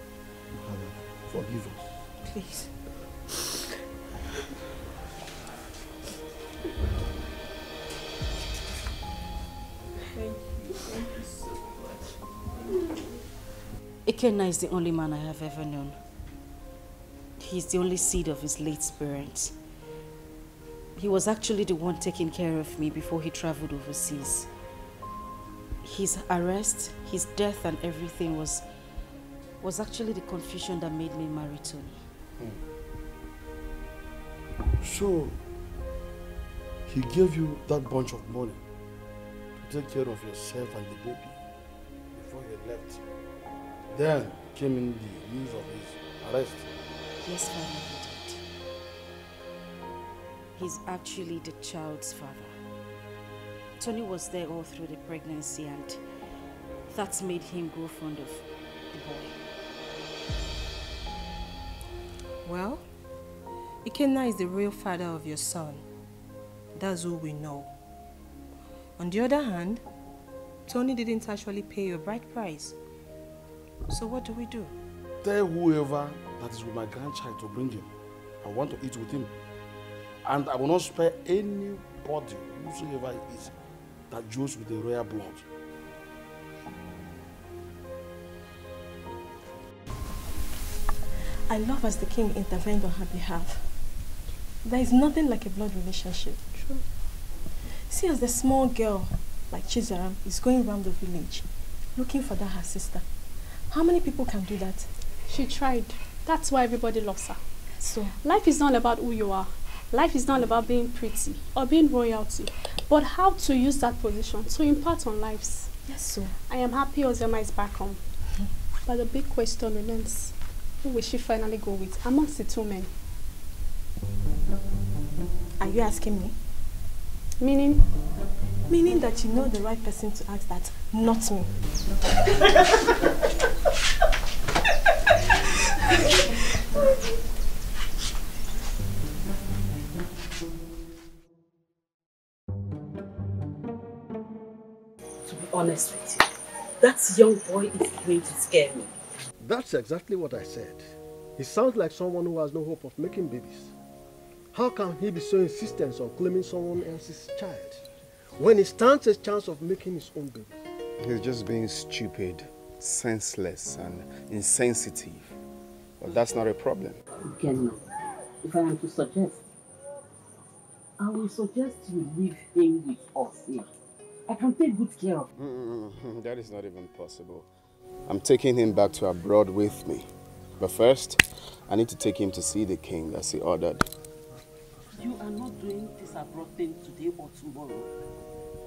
Yes. Forgive us. Please. Ikenna is the only man I have ever known. He's the only seed of his late parents. He was actually the one taking care of me before he traveled overseas. His arrest, his death and everything was was actually the confusion that made me marry Tony. Hmm. So, he gave you that bunch of money to take care of yourself and the baby before you left. Then came in the news of his arrest. Yes, Father, he did. He's actually the child's father. Tony was there all through the pregnancy and that's made him grow fond of the boy. Well, Ikenna is the real father of your son. That's all we know. On the other hand, Tony didn't actually pay your bride price. So what do we do? Tell whoever that is with my grandchild to bring him. I want to eat with him. And I will not spare anybody, whosoever is, that deals with the royal blood. I love as the king intervened on her behalf. There is nothing like a blood relationship. True. See, as the small girl like Chizaram is going around the village looking for that her sister. How many people can do that? She tried. That's why everybody loves her. So, life is not about who you are. Life is not about being pretty or being royalty, but how to use that position to impart on lives. Yes, so. I am happy Ozioma is back home. But the big question remains, who will she finally go with amongst the two men? Are you asking me? Meaning, Meaning that you know the right person to ask that, not me. To be honest with you, that young boy is going to scare me. That's exactly what I said. He sounds like someone who has no hope of making babies. How can he be so insistent on claiming someone else's child when he stands a chance of making his own baby? He's just being stupid, senseless, and insensitive. But that's not a problem. Again, if I am to suggest, I will suggest you leave him with us here. I can take good care of him. Mm, that is not even possible. I'm taking him back to abroad with me. But first, I need to take him to see the king as he ordered. You are not doing this abroad thing today or tomorrow.